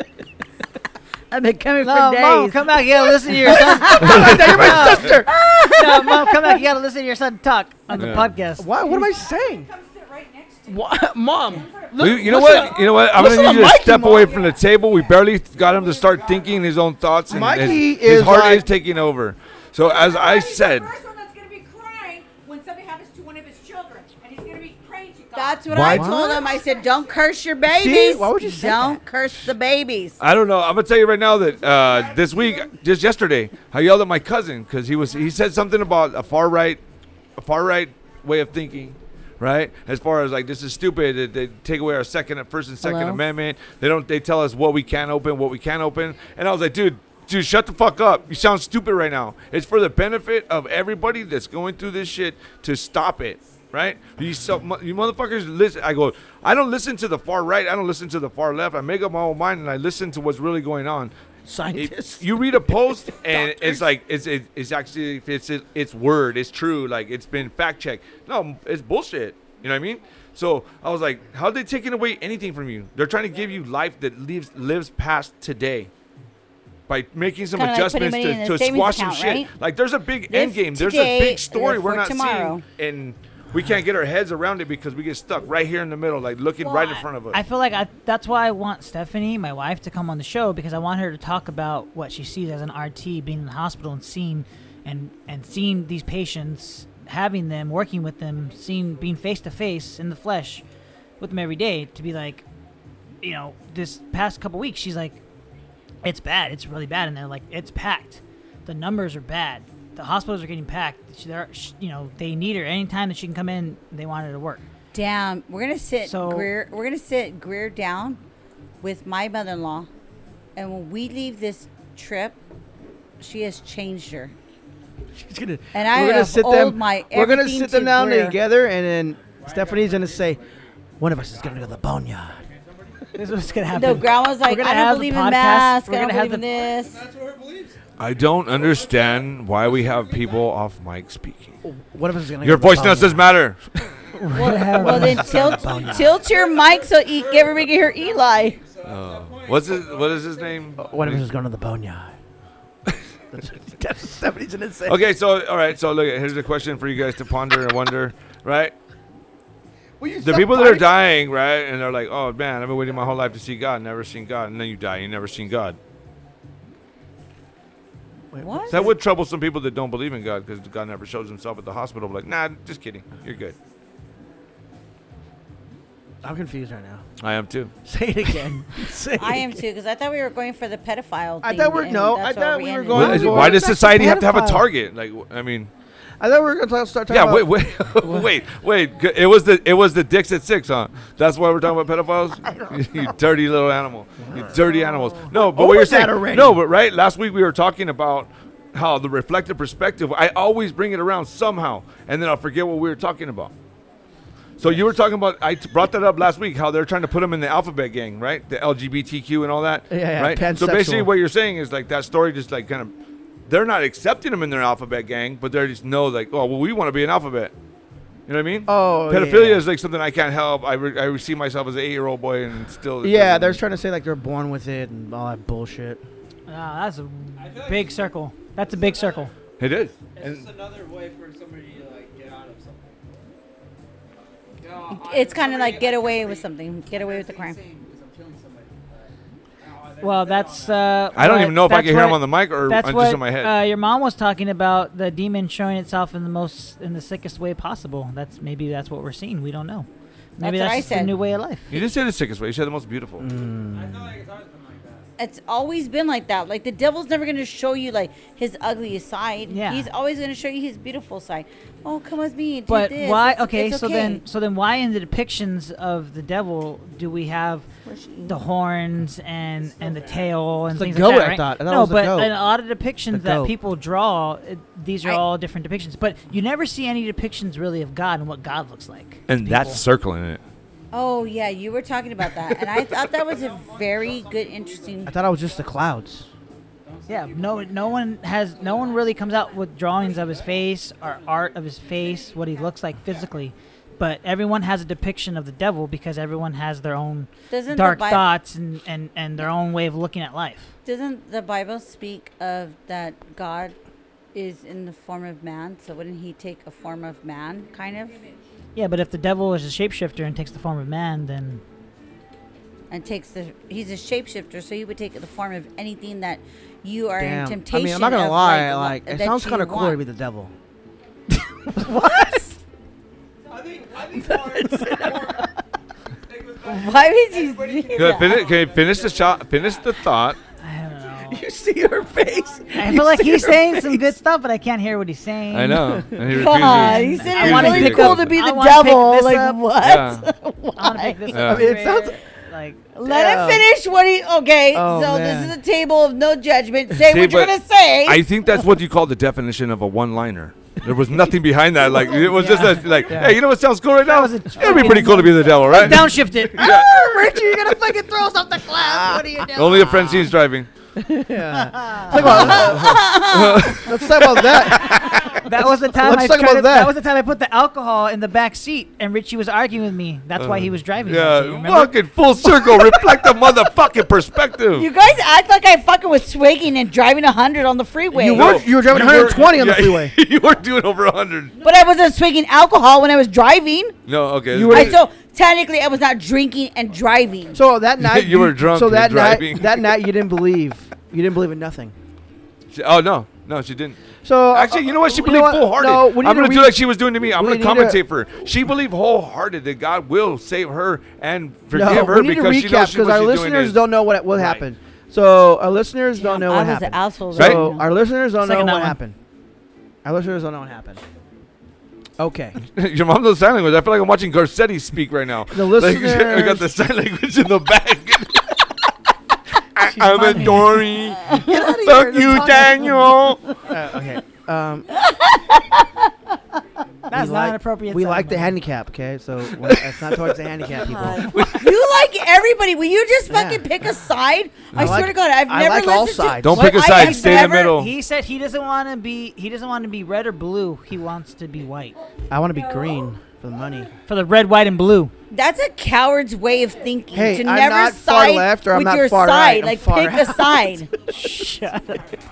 I've been coming No, mom, come back. You gotta listen to your son. my sister. no, mom, come back. You gotta listen to your son talk on the Yeah. podcast. Why? What am I saying? Come sit right next to you. Wha- Mom. We- you know Listen what? to- You know what? I'm listen gonna need to you to Mikey, step Mom. away from the table. We barely got him to start thinking his own thoughts, and his- Mikey his, is heart like- is taking over. So as I He's the said, first one that's gonna be crying when something happens to one of his children, and he's gonna be praying to God. That's what Why- I told him. I said, "Don't curse your babies. Why would you say Don't curse the babies." I don't know. I'm gonna tell you right now that uh, this week, just yesterday, I yelled at my cousin because he was he said something about a far right, a far right way of thinking, right? As far as like this is stupid. They, they take away our second, first and second Hello? amendment. They don't. They tell us what we can open, what we can't open. And I was like, dude. Dude, shut the fuck up. You sound stupid right now. It's for the benefit of everybody that's going through this shit to stop it, right? You, so, mo- you motherfuckers listen. I go, I don't listen to the far right. I don't listen to the far left. I make up my own mind and I listen to what's really going on. It- Scientists. you read a post and it's like it's it, it's actually it's it, it's word it's true like it's been fact checked no it's bullshit you know what i mean so i was like how they taking away anything from you they're trying to give you life that lives lives past today by making some Kinda like putting adjustments money in a to, to savings squash some account, shit right? like there's a big Live end game there's a today, big story live we're for not tomorrow. seeing and we can't get our heads around it because we get stuck right here in the middle like looking right in front of us I feel like I, that's why I want Stephanie, my wife, to come on the show because I want her to talk about what she sees as an RT being in the hospital and seeing and and seeing these patients, having them, working with them, seeing being face to face in the flesh with them every day to be like, you know, this past couple weeks she's like, it's bad, it's really bad, and they're like, it's packed, the numbers are bad, the hospitals are getting packed, She- they're, sh you know, they need her anytime that she can come in, they want her to work. Damn, we're gonna sit So- Greer. We're gonna sit Greer down with my mother-in-law, and when we leave this trip, she has changed her. She's gonna, And I we're gonna have sit owed them. my we're gonna everything sit them to down Greer. together, and then Stephanie's gonna say, "One of us is gonna go to the boneyard." This is what's gonna happen. No, grandma's like, We're gonna I have don't the believe in podcast. masks. We're I don't gonna have believe in this. I don't understand why we have people off mic speaking One of us is gonna. Your go to the voice notes boneyard. doesn't matter. Well, well then tilt, tilt your mic so e- everybody can hear Eli. What's his, what is his name? One of us is going to the boneyard. That's what Stephanie's gonna say. Okay, so all right, so look, here's a question for you guys to ponder and wonder, right? The people that are dying, right, and they're like, "Oh man, I've been waiting my whole life to see God, never seen God," and then you die, you never seen God. What? That would trouble some people that don't believe in God because God never shows Himself at the hospital. Like, nah, just kidding, you're good. I'm confused right now. I am too. Say it again. say it I am again. too, because I thought we were going for the pedophile. I thing, thought we're- and no, that's I why thought we were ended going- Why, Why it. would you why want does to back to society have to have a pedophile? target? Like, wh- I mean, I thought we were gonna talk- start talking yeah, about. wait, wait, wait, wait. g- It was the it was the dicks at six, huh? That's why we're talking about pedophiles. you dirty little animal. You dirty animals. No, but what you're Over that saying. already. No, but right. Last week we were talking about how the reflective perspective. I always bring it around somehow, and then I'll forget what we were talking about. So you were talking about I t- brought that up last week how they're trying to put them in the alphabet gang, right? The LGBTQ and all that, Yeah, yeah, right? So basically, pansexual. what you're saying is like that story just like kind of they're not accepting them in their alphabet gang, but they just know like, oh, well, we want to be an alphabet. You know what I mean? Oh, pedophilia yeah. is like something I can't help. I, re- I re- see myself as an eight-year-old boy and still. it Yeah, doesn't- they're trying to say like they're born with it and all that bullshit. Wow, Ah, that's a big circle. That's a big circle. It is. It's just another way for somebody to like get out of something. No, I- It's kind of like somebody- get I away can't with be- something, get away with the crime. insane because I'm killing somebody. Now, they're- Well, they're on that's. that. Uh, I don't what- even know if I that's can hear what- him on the mic or That's on- what just in my head. Uh, your mom was talking about the demon showing itself in the most in the sickest way possible. That's maybe that's what we're seeing. We don't know. Maybe That's what that's, I just a said. new way of life. you didn't say the sickest way. You said the most beautiful. Mm. I feel like it's always been like that. It's always been like that. Like the devil's never going to show you like his ugliest side. Yeah. He's always going to show you his beautiful side. Oh, come with me. Do But this. why? it's- okay, it's so then, so then, why in the depictions of the devil do we have the horns and and the tail and It's a things goat, like that? I right? thought. I thought it no, was a but goat. in a lot of depictions A that goat. people draw, it, these are I- all different depictions. But you never see any depictions really of God and what God looks like. and that's circling it. Oh yeah, you were talking about that, and I thought that was a very good, interesting. I thought I was just the clouds. Yeah, no, no one has, no one really comes out with drawings of his face or art of his face, what he looks like physically. But everyone has a depiction of the devil because everyone has their own Doesn't the dark Bi- thoughts and, and, and their own way of looking at life. Doesn't the Bible speak of that God is in the form of man? So wouldn't he take a form of man, kind of? Yeah, but if the devil is a shapeshifter and takes the form of man, then and takes the. He's a shapeshifter, so he would take the form of anything that you are Damn. in temptation. I mean, I'm not gonna of, lie. lo- Like, it that sounds you kind of cool to want. be the devil. I think I think Mark. Mark it goes back to- Why would you Everybody do can- Good. that? Finish, okay, finish the shot. Finish the thought. I don't know. You see her face. I You feel like see he's her saying face. some good stuff, but I can't hear what he's saying. I know. And he refuses. God, he said I it's wanna really pick cool up- to be I the wanna pick devil. this Like up. what? Yeah. I want to pick this Yeah. up. I mean, it over sounds- like Let Damn. him finish what he. Okay, Oh, so man. this is a table of no judgment. Say See, what you're but gonna say. I think that's what you call the definition of a one-liner. There was nothing behind that. Like it was just a, like, hey, you know what sounds cool right now? was a It'd be pretty cool to be the devil, right? downshift it. Arr, Richie, you're gonna fucking throw us off the cloud. What are you doing? Only if Francine's driving. Let's talk about- Let's talk about that. That was the time Let's I talk tried about to- that. was the time I put the alcohol in the back seat, and Richie was arguing with me. That's why Uh, he was driving. Richie, Yeah, remember? fucking full circle. Reflect the motherfucking perspective. you guys act like I fucking was swagging and driving 100 on the freeway. You were- driving 120 on the freeway. you were doing over 100. But I wasn't swigging alcohol when I was driving. No, okay. You were- I, so technically, I was not drinking and driving. So that night You were drunk So and that driving. night, that night you didn't believe. You didn't believe in nothing. She- oh no, no, she didn't. So Actually, you know what? She you believed what? wholehearted. No, we need I'm to gonna do read- like she was doing to me. I'm we gonna need to- compensate for her. She believed wholehearted that God will save her and forgive No, her we need to because she recap knows she, because what our she's doing listeners is- don't know what what Right. happened. So our listeners don't Damn, know I what was happened. an asshole. Right? So our listeners don't Second know what that one. happened. Our listeners don't know what happened. Okay. Your mom's the sign language. I feel like I'm watching Garcetti speak right now. The Like, we got listeners- the sign language in the back. I, I'm a Dory. Fuck you, Daniel. Uh, okay. Um, That's we not like- an appropriate. We like the segment. handicap, okay? So well, it's not towards the handicap people. you like everybody. Will you just Yeah. fucking pick a side? I, I swear like- to God, I've I never like listened all to- sides. Don't What? pick a I side. have Stay in the never- Oh. middle. He said he doesn't want to be. He doesn't want to be red or blue. He wants to be white. I want to be green for the money. For the red, white, and blue. That's a coward's way of thinking. Hey, to I'm never not far side left or I'm with not your far right, side. I'm Like far pick a out. side.